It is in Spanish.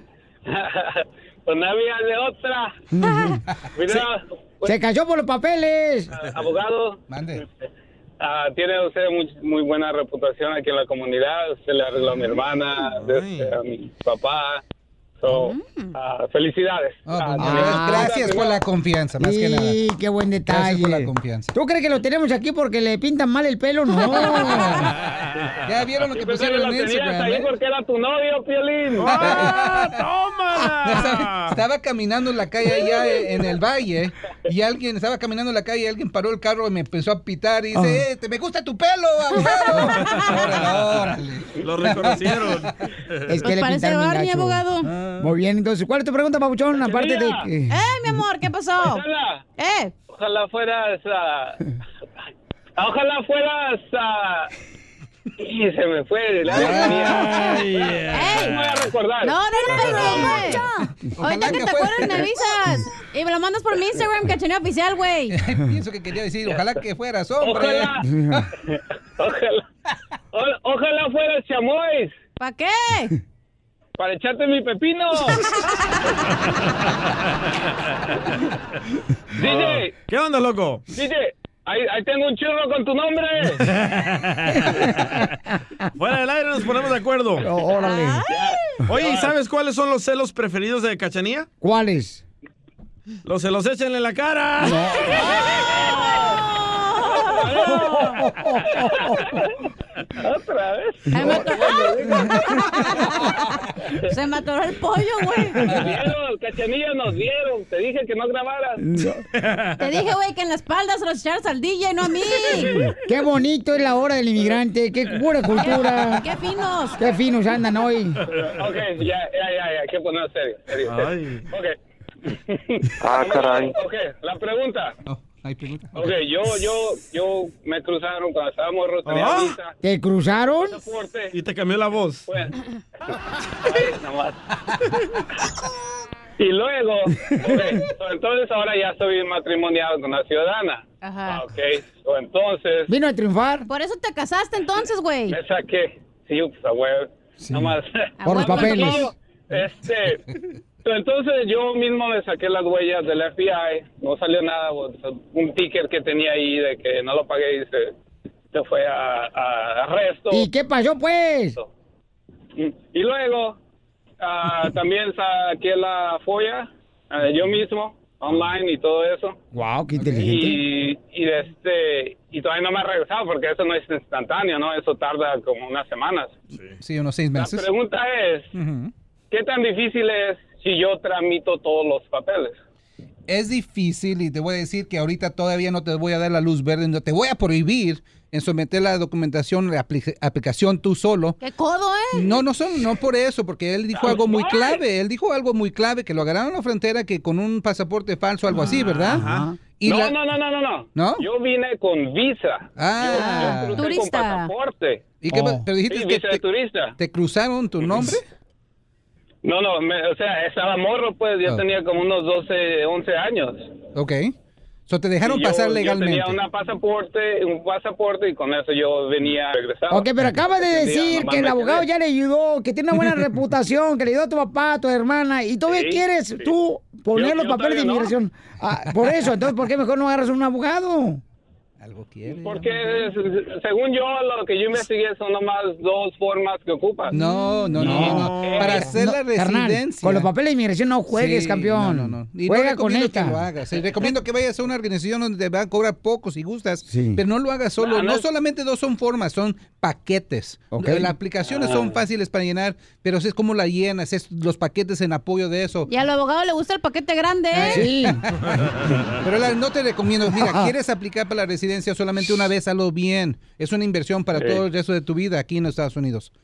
Pues no había de otra. Mira, Se cayó por los papeles. abogado, Mande. Ah, tiene usted muy, muy buena reputación aquí en la comunidad. Usted le arregló a mi hermana, este, a mi papá. So, ah, felicidades. Ah, pues, Ah, gracias por la confianza, más que nada. Sí, qué buen Gracias detalle. por la confianza. ¿Tú crees que lo tenemos aquí porque le pintan mal el pelo? No. Ya vieron lo que pusieron en Instagram, ahí ¿eh? porque era tu novio, Piolín. ¡Ah, tómala! Estaba caminando en la calle allá en el valle y alguien estaba caminando en la calle y alguien paró el carro y me empezó a pitar y dice, eh, te me gusta tu pelo, abogado. órale, órale. Lo reconocieron. Es que le Parece pintaron Barney, gacho. abogado. Muy bien, entonces, ¿cuál es tu pregunta, Pabuchón? Aparte de que... ¡Eh, mi amor! ¿Qué pasó? Ojalá, ¡Eh! ojalá fueras. ah, ojalá fueras. ah, y se me fue. La Ay, ¡Ey! No voy a recordar. No, no, no, no, Ahorita que te fuera. acuerdas me avisas. Y me lo mandas por mi Instagram, cachaneo oficial, güey. Pienso que quería decir, ojalá que fueras hombre. Ojalá. Ojalá. O- ojalá fueras chamois. ¿Para qué? Para echarte mi pepino. DJ, ¿Qué onda, loco? DJ, ahí, ahí tengo un churro con tu nombre. Fuera del aire nos ponemos de acuerdo. Oh, órale. Oye, ¿y sabes cuáles son los celos preferidos de Cachanía? ¿Cuáles? Los se los echan en la cara. Otra vez. Me atoró. Se me atoró el pollo, güey. Nos dieron, cachanilla, nos dieron. Te dije que no grabaras. Te dije, güey, que en la espalda se los echaras al DJ, no a mí. Qué bonito es la hora del inmigrante, qué pura cultura. ¡Qué finos! Qué finos andan hoy. Ok, ya, ya, ya, ya. Hay que poner serio. serio, serio. Ay. Ok. Ah, caray. Ok, la pregunta. Hay pregunta. Ok, yo, yo, yo me cruzaron cuando estábamos tenía Ah. visa, ¿Te cruzaron? pasaporte, Y te cambió la voz. pues. Ay, nomás. Y luego, ok, so, entonces ahora ya estoy matrimoniado con una ciudadana. Ajá. Ok, so, entonces ¿Vino a triunfar? Por eso te casaste entonces, güey. me saqué. Sí, pues a huevo. Nomás. Por los papeles. Este, Correcto, entonces yo mismo me saqué las huellas del FBI, no salió nada, un ticket que tenía ahí de que no lo pagué y se, se fue a, a arresto. ¿Y qué pasó, pues? Y luego ah, también saqué la folla ah, yo mismo, online y todo eso. Wow, qué inteligente. Y, y, este, y todavía no me ha regresado porque eso no es instantáneo, ¿no? Eso tarda como unas semanas. Sí, unos seis La meses. pregunta es, Ujú. ¿qué tan difícil es si yo tramito todos los papeles? Es difícil y te voy a decir que ahorita todavía no te voy a dar la luz verde, no te voy a prohibir en someter la documentación, la apli- aplicación tú solo. ¡Qué codo, eh! No, no son, no por eso, porque él dijo algo muy clave. Él dijo algo muy clave, que lo agarraron en la frontera que con un pasaporte falso, algo así, ¿verdad? Y no, la- no, no, no, no, no. ¿No? Yo vine con visa. Ah. Yo, yo crucé Turista. con pasaporte. ¿Y qué, Oh. pero dijiste Sí, que visa de te, turista. te cruzaron tu nombre? No, no, me- o sea, estaba morro, pues, yo Oh. tenía como unos 12, 11 años. Ok. So te dejaron yo- pasar Yo legalmente. tenía una pasaporte, un pasaporte y con eso yo venía regresado. Ok, pero acaba de decir que el abogado ya le ayudó, que tiene una buena reputación, que le ayudó a tu papá, a tu hermana, y todavía Sí, quieres sí. tú poner Yo- los yo papeles de todavía no. inmigración. Ah, por eso, entonces, ¿por qué mejor no agarras un abogado? Algo quiere. Porque eh, según yo, lo que yo investigué son nomás dos formas que ocupas. No, no, no, no, no. Para hacer la No, carnal, residencia. con los papeles de inmigración no juegues, Sí, campeón. No, no, no. Y no Juega con esta. que lo hagas. Sí, recomiendo que vayas a una organización donde te van a cobrar poco si gustas, Sí. pero no lo hagas solo. No, no solamente dos son formas, son paquetes. Ok. Las aplicaciones Ah. son fáciles para llenar, pero es como la llenas, es los paquetes en apoyo de eso. Y al abogado le gusta el paquete grande, ¿eh? Sí. Pero la- no te recomiendo, mira, quieres aplicar para la residencia solamente una vez, hazlo bien. Es una inversión para Sí. todo el resto de tu vida aquí en los Estados Unidos.